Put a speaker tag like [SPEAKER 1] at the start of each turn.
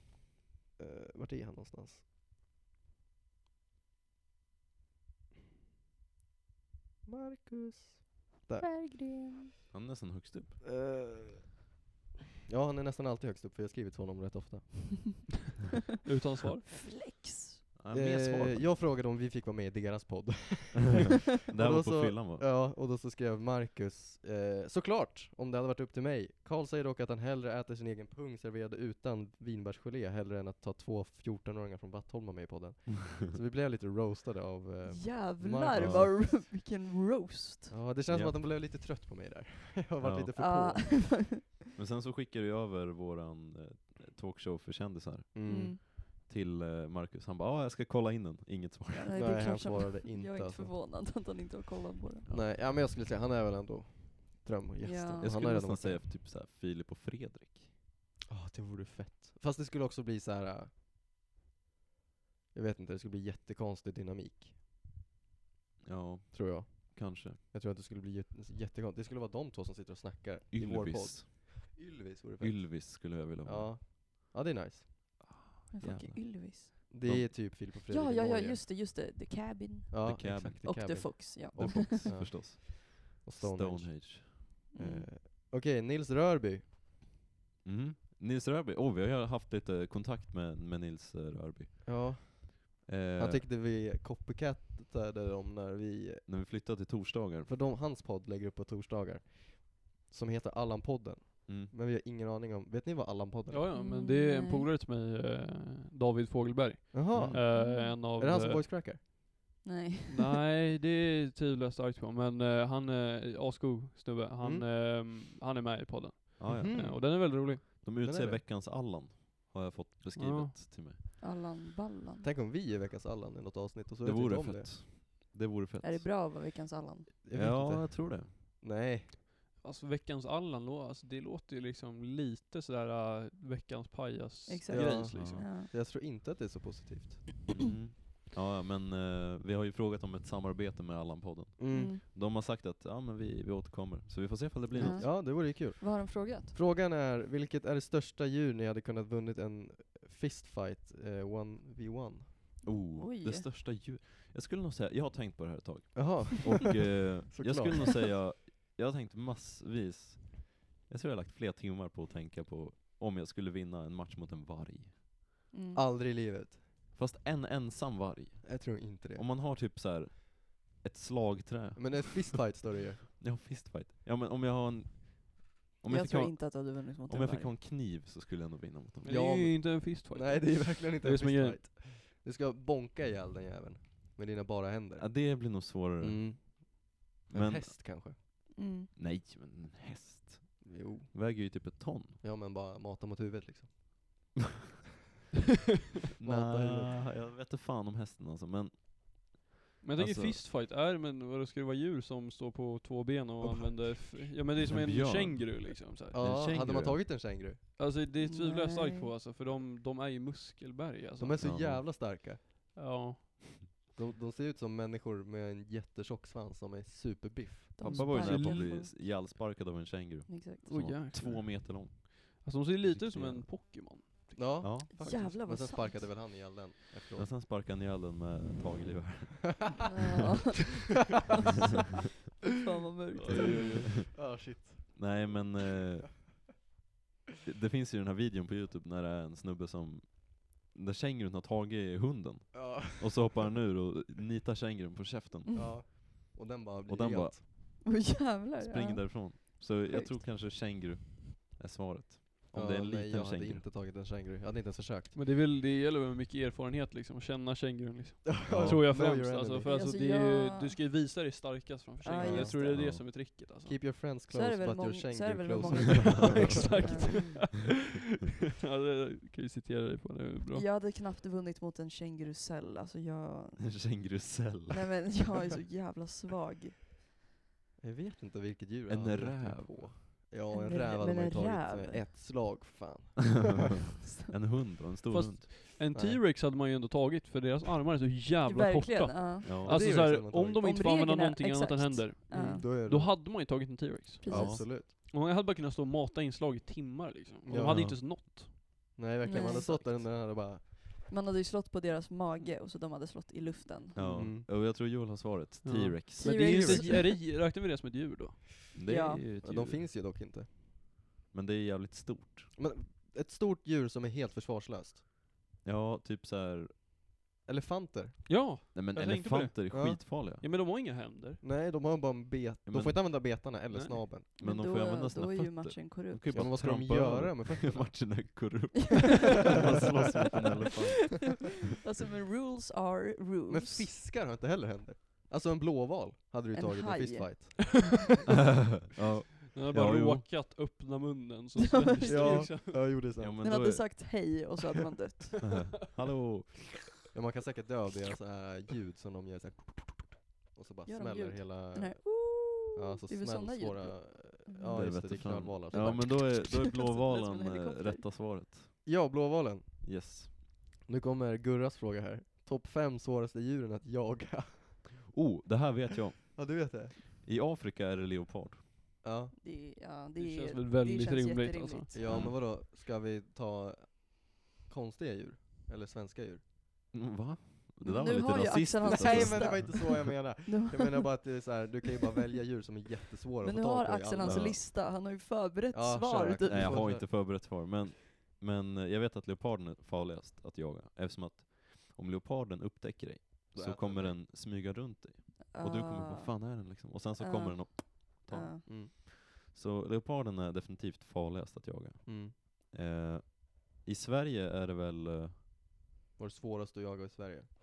[SPEAKER 1] Uh, vart är han någonstans? Marcus.
[SPEAKER 2] Berggren.
[SPEAKER 3] Han är nästan högst upp.
[SPEAKER 1] Eh, ja, han är nästan alltid högst upp för jag har skrivit till honom rätt ofta.
[SPEAKER 4] Utan svar.
[SPEAKER 2] Flex.
[SPEAKER 3] Ja, mer svar.
[SPEAKER 1] Eh, jag frågade om vi fick vara med i deras podd.
[SPEAKER 3] det här
[SPEAKER 1] och då
[SPEAKER 3] var på
[SPEAKER 1] så-
[SPEAKER 3] fyllan va?
[SPEAKER 1] Ja, och då så skrev Marcus eh, Såklart, om det hade varit upp till mig. Karl säger dock att han hellre äter sin egen pung serverad utan vinbärsgelé hellre än att ta två 14-åringar från Vattholma med i podden. så vi blev lite roastade av eh,
[SPEAKER 2] Jävlar
[SPEAKER 1] Marcus.
[SPEAKER 2] vad, vilken roast.
[SPEAKER 1] Ja, det känns
[SPEAKER 3] Ja.
[SPEAKER 1] som att han blev lite trött på mig där. jag har varit
[SPEAKER 3] Ja.
[SPEAKER 1] lite för
[SPEAKER 2] Ja.
[SPEAKER 1] på.
[SPEAKER 3] Men sen så skickade du över våran eh, talkshow för kändisar
[SPEAKER 2] Mm.
[SPEAKER 3] till eh, Marcus. Han bara ah, jag ska kolla in den. Inget svar.
[SPEAKER 2] Nej, det
[SPEAKER 1] Nej,
[SPEAKER 2] är
[SPEAKER 1] han
[SPEAKER 2] klart som...
[SPEAKER 1] svarade inte,
[SPEAKER 2] Jag är inte
[SPEAKER 1] alltså.
[SPEAKER 2] förvånad att han inte har kollat på det.
[SPEAKER 1] Nej, ja, men jag skulle säga han är väl ändå drömgästen.
[SPEAKER 2] Ja. Jag
[SPEAKER 1] Han har
[SPEAKER 3] Jag skulle
[SPEAKER 1] redan
[SPEAKER 3] nästan
[SPEAKER 1] varit
[SPEAKER 3] säga
[SPEAKER 1] där.
[SPEAKER 3] typ såhär Filip och Fredrik.
[SPEAKER 1] Ja, Ah, det vore fett. Fast det skulle också bli så här. äh, Jag vet inte, det skulle bli jättekonstig dynamik,
[SPEAKER 3] Ja,
[SPEAKER 1] tror jag.
[SPEAKER 3] kanske.
[SPEAKER 1] Jag tror att det skulle bli jätte- jättekonstigt. Det skulle vara de två som sitter och snackar i vår podd.
[SPEAKER 3] Ylvis.
[SPEAKER 1] Ylvis vore fett.
[SPEAKER 3] Ylvis skulle jag vilja vara.
[SPEAKER 1] ja. ja, det är nice.
[SPEAKER 2] Men fucking
[SPEAKER 3] Jävlar.
[SPEAKER 2] Ylvis.
[SPEAKER 1] Det
[SPEAKER 3] De-
[SPEAKER 1] är typ Filip och Fredrik
[SPEAKER 2] Ja,
[SPEAKER 1] i
[SPEAKER 2] ja, ja,
[SPEAKER 1] Norge.
[SPEAKER 2] just det, just det. The Cabin.
[SPEAKER 1] ja,
[SPEAKER 3] The Cabin.
[SPEAKER 1] exakt,
[SPEAKER 2] och The
[SPEAKER 1] Cabin.
[SPEAKER 2] Fox, ja.
[SPEAKER 1] The
[SPEAKER 3] Fox
[SPEAKER 1] Ja.
[SPEAKER 3] förstås.
[SPEAKER 1] Och Stonehenge.
[SPEAKER 3] Stonehenge.
[SPEAKER 2] Mm.
[SPEAKER 1] Eh, Okej, Nils Rörby.
[SPEAKER 3] Mm. Nils Rörby. Oh, vi har ju haft lite kontakt med, med Nils eh, Rörby.
[SPEAKER 1] Ja,
[SPEAKER 3] Eh,
[SPEAKER 1] han tyckte vi copycatade dem när vi,
[SPEAKER 3] när vi flyttade till torsdagar.
[SPEAKER 1] för de, hans podd lägger upp på torsdagar. Som heter Allan-podden.
[SPEAKER 3] Mm.
[SPEAKER 1] Men vi har ingen aning om, vet ni vad Allan-podden är?
[SPEAKER 4] Ja, ja, men det är en
[SPEAKER 2] Nej.
[SPEAKER 4] polare till mig, eh, David Fogelberg.
[SPEAKER 1] Jaha,
[SPEAKER 3] Mm.
[SPEAKER 4] Eh, en av,
[SPEAKER 1] är det han som
[SPEAKER 4] eh,
[SPEAKER 1] voicecrackar?
[SPEAKER 2] Nej.
[SPEAKER 4] Nej, det tvivlar jag starkt på. Men eh, han, eh, asgo snubbe, han,
[SPEAKER 1] Mm.
[SPEAKER 4] eh, han är med i podden.
[SPEAKER 3] Ah, ja.
[SPEAKER 1] Mhm.
[SPEAKER 4] Eh, och den är väldigt rolig.
[SPEAKER 3] De
[SPEAKER 1] är
[SPEAKER 3] utser
[SPEAKER 1] det.
[SPEAKER 3] veckans Allan, har jag fått beskrivet
[SPEAKER 4] Ja.
[SPEAKER 3] till mig.
[SPEAKER 2] Allan Ballan.
[SPEAKER 1] Tänk om vi är veckans Allan i något avsnitt och så
[SPEAKER 3] Det
[SPEAKER 1] vet vi inte
[SPEAKER 3] vore
[SPEAKER 1] om det.
[SPEAKER 3] fett. Det. vore fett.
[SPEAKER 2] Är det bra att vara veckans Allan?
[SPEAKER 1] Jag vet
[SPEAKER 3] ja,
[SPEAKER 1] inte.
[SPEAKER 3] jag tror det.
[SPEAKER 1] Nej.
[SPEAKER 4] Alltså veckans Allan, lå- alltså, det låter ju liksom lite sådär eh, veckans pajas
[SPEAKER 2] Exakt.
[SPEAKER 4] gris
[SPEAKER 3] Ja.
[SPEAKER 4] liksom.
[SPEAKER 2] Ja.
[SPEAKER 1] Jag tror inte att det är så positivt.
[SPEAKER 3] Mm. Ja, men eh, vi har ju frågat om ett samarbete med Allan-podden.
[SPEAKER 2] Mm.
[SPEAKER 3] De har sagt att ja, men vi, vi återkommer, så vi får se ifall det blir
[SPEAKER 2] Ja.
[SPEAKER 3] något.
[SPEAKER 1] Ja, det vore ju kul.
[SPEAKER 2] Vad har de frågat?
[SPEAKER 1] Frågan är, vilket är det största djur ni hade kunnat vunnit en fistfight eh, 1v1?
[SPEAKER 3] Oh,
[SPEAKER 2] Oj.
[SPEAKER 3] det största djur. Jag skulle nog säga, jag har tänkt på det här ett tag,
[SPEAKER 1] Jaha.
[SPEAKER 3] och eh, jag
[SPEAKER 1] Såklart.
[SPEAKER 3] skulle nog säga, jag har tänkt massvis, jag tror jag har lagt flera timmar på att tänka på om jag skulle vinna en match mot en varg.
[SPEAKER 2] Mm.
[SPEAKER 1] Aldrig i livet.
[SPEAKER 3] Fast en ensam varg.
[SPEAKER 1] Jag tror inte det.
[SPEAKER 3] Om man har typ så här ett slagträ,
[SPEAKER 1] Men en fistfight står det ju.
[SPEAKER 3] ja fistfight. Ja men om jag har en, om jag,
[SPEAKER 2] jag
[SPEAKER 3] fick
[SPEAKER 2] tror
[SPEAKER 3] ha,
[SPEAKER 2] inte att du hade vunnit mot
[SPEAKER 3] om
[SPEAKER 2] en
[SPEAKER 3] jag fick
[SPEAKER 2] varg.
[SPEAKER 3] ha en kniv så skulle jag nog vinna mot en
[SPEAKER 4] Men
[SPEAKER 3] varg.
[SPEAKER 1] Ja,
[SPEAKER 4] det är
[SPEAKER 1] men-
[SPEAKER 4] ju inte en fistfight.
[SPEAKER 1] Nej, det är verkligen inte
[SPEAKER 4] Det är
[SPEAKER 1] en
[SPEAKER 4] som en grej.
[SPEAKER 1] fistfight. Du ska bonka ihjäl den jäveln. Med dina bara
[SPEAKER 3] Ja,
[SPEAKER 1] händer.
[SPEAKER 3] det blir nog svårare.
[SPEAKER 1] Mm. En
[SPEAKER 3] Men-
[SPEAKER 1] häst kanske?
[SPEAKER 2] Mm.
[SPEAKER 3] Nej men en häst.
[SPEAKER 1] Jo.
[SPEAKER 3] Väger ju typ ett ton.
[SPEAKER 1] Ja men bara mata mot huvudet liksom. Mata
[SPEAKER 3] Nej,
[SPEAKER 1] huvudet.
[SPEAKER 3] jag vet inte fan om hästen alltså men
[SPEAKER 4] Men jag tänker
[SPEAKER 3] Alltså-
[SPEAKER 4] fistfight är, men vadå, ska det vara djur som står på två ben och
[SPEAKER 1] Och-
[SPEAKER 4] använder, f- ja men det är som
[SPEAKER 3] En
[SPEAKER 4] en
[SPEAKER 3] björn.
[SPEAKER 4] känguru liksom så här.
[SPEAKER 1] Ja,
[SPEAKER 3] känguru.
[SPEAKER 1] hade man tagit en känguru?
[SPEAKER 4] Alltså det tvivlar jag starkt
[SPEAKER 2] Nej.
[SPEAKER 4] på alltså, för de, de är ju muskelberg alltså.
[SPEAKER 1] De är så
[SPEAKER 3] Ja.
[SPEAKER 1] jävla starka.
[SPEAKER 4] Ja.
[SPEAKER 1] De, de ser ut som människor med en jättetjock svans som är superbiff.
[SPEAKER 2] De
[SPEAKER 3] pappa var ju
[SPEAKER 2] sparkar
[SPEAKER 3] nära på att
[SPEAKER 2] på
[SPEAKER 3] bli
[SPEAKER 2] folk.
[SPEAKER 3] s- ihjälsparkad av en känguru.
[SPEAKER 2] Exakt.
[SPEAKER 3] Som var
[SPEAKER 4] Åh, jäklar.
[SPEAKER 2] Mm.
[SPEAKER 3] två meter lång.
[SPEAKER 4] Alltså de ser ju lite ut som
[SPEAKER 1] Riktiga.
[SPEAKER 4] en Pokémon.
[SPEAKER 1] Ja,
[SPEAKER 3] Ja.
[SPEAKER 1] faktiskt.
[SPEAKER 2] Jävlar vad
[SPEAKER 1] Men sen
[SPEAKER 2] sant.
[SPEAKER 1] sparkade väl han ihjäl den
[SPEAKER 3] Men
[SPEAKER 1] efteråt.
[SPEAKER 3] sen sparkade han ihjäl den med hagelgevär.
[SPEAKER 2] Ja. Fan vad mörkt.
[SPEAKER 1] ah, shit.
[SPEAKER 3] Nej men eh, det, det finns ju den här videon på youtube när det är en snubbe som där kängurun har tagit hunden,
[SPEAKER 1] Ja.
[SPEAKER 3] och så hoppar han ur och nitar kängurun på käften.
[SPEAKER 1] ja. Och den bara blir
[SPEAKER 3] Och den bara
[SPEAKER 1] helt-
[SPEAKER 2] Åh jävlar.
[SPEAKER 3] Springer
[SPEAKER 2] ja.
[SPEAKER 3] därifrån. Så jag
[SPEAKER 2] Sjukt.
[SPEAKER 3] tror kanske känguru är svaret. Om det är en
[SPEAKER 1] nej, jag
[SPEAKER 3] liten
[SPEAKER 1] hade
[SPEAKER 3] känguru.
[SPEAKER 1] inte tagit en känguru. Jag hade inte ens försökt.
[SPEAKER 4] Men det, är väl, det gäller väl med mycket erfarenhet liksom, att känna kängurun liksom.
[SPEAKER 3] Ja.
[SPEAKER 4] Tror jag
[SPEAKER 1] Know your
[SPEAKER 4] främst alltså,
[SPEAKER 1] enemy.
[SPEAKER 4] för alltså,
[SPEAKER 2] Alltså,
[SPEAKER 4] det är ju,
[SPEAKER 2] jag-
[SPEAKER 4] du ska ju visa dig starkast framför
[SPEAKER 2] Ja,
[SPEAKER 4] kängurun. jag
[SPEAKER 1] just
[SPEAKER 4] tror det är
[SPEAKER 3] det.
[SPEAKER 4] det
[SPEAKER 3] Ja.
[SPEAKER 4] som är tricket alltså.
[SPEAKER 1] Keep your friends
[SPEAKER 2] Så är det
[SPEAKER 1] close
[SPEAKER 2] väl
[SPEAKER 1] but
[SPEAKER 2] med
[SPEAKER 1] your
[SPEAKER 2] många- så är det väl
[SPEAKER 1] känguru
[SPEAKER 2] med
[SPEAKER 1] close.
[SPEAKER 2] många-
[SPEAKER 4] Exakt.
[SPEAKER 2] Ja.
[SPEAKER 4] ja, det kan ju citera dig på, det är bra.
[SPEAKER 2] Jag hade knappt vunnit mot en kängurusell, alltså jag...
[SPEAKER 3] En kängurusell.
[SPEAKER 2] Nej men jag är så jävla svag.
[SPEAKER 1] Jag vet inte vilket djur
[SPEAKER 3] En
[SPEAKER 1] jag hade gett mig
[SPEAKER 3] räv.
[SPEAKER 1] på. Ja, en
[SPEAKER 2] En
[SPEAKER 1] räv
[SPEAKER 2] rä-
[SPEAKER 1] hade man
[SPEAKER 2] men
[SPEAKER 1] ju
[SPEAKER 2] en
[SPEAKER 1] tagit
[SPEAKER 2] räv.
[SPEAKER 1] med ett slag, fan.
[SPEAKER 3] en hund då, en stor
[SPEAKER 4] Fast-
[SPEAKER 3] hund.
[SPEAKER 4] En
[SPEAKER 1] Nej.
[SPEAKER 4] T-Rex hade man ju ändå tagit, för deras armar är så jävla
[SPEAKER 2] Verkligen.
[SPEAKER 4] korta.
[SPEAKER 2] Ja.
[SPEAKER 3] Ja.
[SPEAKER 4] Alltså
[SPEAKER 1] Det är liksom
[SPEAKER 4] så
[SPEAKER 1] verkligen
[SPEAKER 4] här,
[SPEAKER 1] vad man
[SPEAKER 4] om
[SPEAKER 1] tagit.
[SPEAKER 2] Om
[SPEAKER 4] de inte får använda
[SPEAKER 2] reglerna-
[SPEAKER 4] någonting annat än
[SPEAKER 2] exakt.
[SPEAKER 4] händer,
[SPEAKER 2] Ja.
[SPEAKER 1] Mm, då, är
[SPEAKER 4] då
[SPEAKER 1] det-
[SPEAKER 4] hade man ju tagit en T-Rex.
[SPEAKER 2] Precis.
[SPEAKER 3] Ja.
[SPEAKER 1] Absolut.
[SPEAKER 4] Och man hade bara kunnat stå och mata inslag i timmar liksom. Och
[SPEAKER 1] Ja.
[SPEAKER 4] De hade inte ens nått.
[SPEAKER 1] Nej verkligen,
[SPEAKER 2] Nej.
[SPEAKER 1] man hade stått där under den här och bara
[SPEAKER 2] Man hade ju slått på deras mage och så de hade slått i luften.
[SPEAKER 3] Ja.
[SPEAKER 1] Mm.
[SPEAKER 3] Och jag tror Joel har svaret.
[SPEAKER 4] Ja.
[SPEAKER 3] T-rex.
[SPEAKER 4] Men det är ju
[SPEAKER 2] T-Rex.
[SPEAKER 4] inte, är det, räknar vi det som ett djur då?
[SPEAKER 3] Det är
[SPEAKER 2] Ja.
[SPEAKER 3] ju ett djur.
[SPEAKER 1] De finns ju dock inte.
[SPEAKER 3] Men det är jävligt stort.
[SPEAKER 1] Men ett stort djur som är helt försvarslöst.
[SPEAKER 3] Ja, typ så här.
[SPEAKER 1] Elefanter?
[SPEAKER 4] Ja!
[SPEAKER 3] Nej men
[SPEAKER 4] Jag tänkte på det.
[SPEAKER 3] elefanter är
[SPEAKER 1] Ja.
[SPEAKER 3] skitfarliga.
[SPEAKER 4] Ja men de har inga händer.
[SPEAKER 1] Nej, de har bara en bet.
[SPEAKER 3] Ja,
[SPEAKER 1] De
[SPEAKER 3] men-
[SPEAKER 1] får inte använda betarna eller
[SPEAKER 4] Nej.
[SPEAKER 1] snabeln.
[SPEAKER 3] Men, de får ju
[SPEAKER 2] då,
[SPEAKER 3] använda
[SPEAKER 2] Då
[SPEAKER 3] sina
[SPEAKER 2] är ju
[SPEAKER 3] fötter.
[SPEAKER 2] matchen
[SPEAKER 3] De
[SPEAKER 2] korrupt.
[SPEAKER 3] kan ju
[SPEAKER 1] Ja, men
[SPEAKER 3] bara
[SPEAKER 1] vad ska de
[SPEAKER 3] trampa
[SPEAKER 1] göra
[SPEAKER 3] över.
[SPEAKER 1] med fötterna?
[SPEAKER 3] Matchen är korrupt. Man slåss mot en elefant.
[SPEAKER 2] alltså men rules are rules.
[SPEAKER 1] Men fiskar har inte heller händer. Alltså en blåval hade du ju
[SPEAKER 2] En
[SPEAKER 1] tagit i
[SPEAKER 2] haj.
[SPEAKER 1] fistfight.
[SPEAKER 3] ja.
[SPEAKER 4] De har bara
[SPEAKER 3] Ja, jo.
[SPEAKER 4] råkat öppna munnen så smäller det
[SPEAKER 1] Ja.
[SPEAKER 4] liksom.
[SPEAKER 1] Jag gjorde så.
[SPEAKER 3] ja,
[SPEAKER 1] Ja,
[SPEAKER 3] men
[SPEAKER 2] Den
[SPEAKER 3] då
[SPEAKER 2] hade
[SPEAKER 3] är...
[SPEAKER 2] sagt hej och så hade man dött.
[SPEAKER 3] Hallå!
[SPEAKER 1] man kan säkert dö av deras äh, ljud som de gör såhär och så bara
[SPEAKER 2] Gör de
[SPEAKER 1] smäller
[SPEAKER 2] ljud?
[SPEAKER 1] hela...
[SPEAKER 2] Den här
[SPEAKER 1] Ja, så
[SPEAKER 2] Det är väl såna
[SPEAKER 1] smälls
[SPEAKER 2] ljud?
[SPEAKER 1] våra...
[SPEAKER 2] Mm.
[SPEAKER 1] Ja
[SPEAKER 3] Där
[SPEAKER 1] just det,
[SPEAKER 3] vette
[SPEAKER 1] det är
[SPEAKER 3] fan.
[SPEAKER 1] knölvalar.
[SPEAKER 3] Ja men då är, då är
[SPEAKER 2] lät som en
[SPEAKER 3] blåvalen eh,
[SPEAKER 2] helikopter.
[SPEAKER 3] rätta svaret.
[SPEAKER 1] ja, blåvalen.
[SPEAKER 3] Yes.
[SPEAKER 1] Nu kommer Gurras fråga här. Topp fem svåraste djuren att jaga.
[SPEAKER 3] Oh, det här vet jag.
[SPEAKER 1] Ja du vet det?
[SPEAKER 3] I Afrika är det leopard.
[SPEAKER 1] Ja.
[SPEAKER 2] Det, ja, det,
[SPEAKER 4] Det känns
[SPEAKER 2] är-
[SPEAKER 4] väl väldigt
[SPEAKER 2] det känns
[SPEAKER 4] rimligt,
[SPEAKER 2] jätterimligt.
[SPEAKER 4] alltså.
[SPEAKER 1] Ja men vadå, ska vi ta konstiga djur? Eller svenska djur?
[SPEAKER 3] Mm, Va? Det där var
[SPEAKER 2] Nu
[SPEAKER 3] lite
[SPEAKER 2] har ju
[SPEAKER 3] rasistiskt.
[SPEAKER 2] Axel hans
[SPEAKER 3] alltså.
[SPEAKER 1] Nej
[SPEAKER 2] sista.
[SPEAKER 1] men det var inte så jag menade.
[SPEAKER 2] Nu-
[SPEAKER 1] Jag menar bara att det är så här, du kan ju bara välja djur som är jättesvåra
[SPEAKER 2] Men
[SPEAKER 1] att
[SPEAKER 2] nu
[SPEAKER 1] få tag
[SPEAKER 2] har alltså
[SPEAKER 1] på i
[SPEAKER 2] Axel
[SPEAKER 1] alla-
[SPEAKER 2] hans lista, han har ju förberett
[SPEAKER 1] Ja,
[SPEAKER 2] svar.
[SPEAKER 1] kör,
[SPEAKER 2] typ.
[SPEAKER 3] Nej jag har inte förberett svar, men, men eh, jag vet att leoparden är farligast att jaga, eftersom att om leoparden upptäcker dig
[SPEAKER 1] Då
[SPEAKER 3] så
[SPEAKER 1] äter
[SPEAKER 3] kommer
[SPEAKER 1] den
[SPEAKER 3] den smyga runt dig, och du kommer
[SPEAKER 2] Ah,
[SPEAKER 3] vad fan är den liksom? Och sen så
[SPEAKER 2] Ah.
[SPEAKER 3] kommer den och ta den.
[SPEAKER 2] ah.
[SPEAKER 1] Mm.
[SPEAKER 3] Så leoparden är definitivt farligast att jaga.
[SPEAKER 1] Mm.
[SPEAKER 3] Eh, I Sverige är det väl, eh,
[SPEAKER 1] Vad är det svåraste att jaga i Sverige?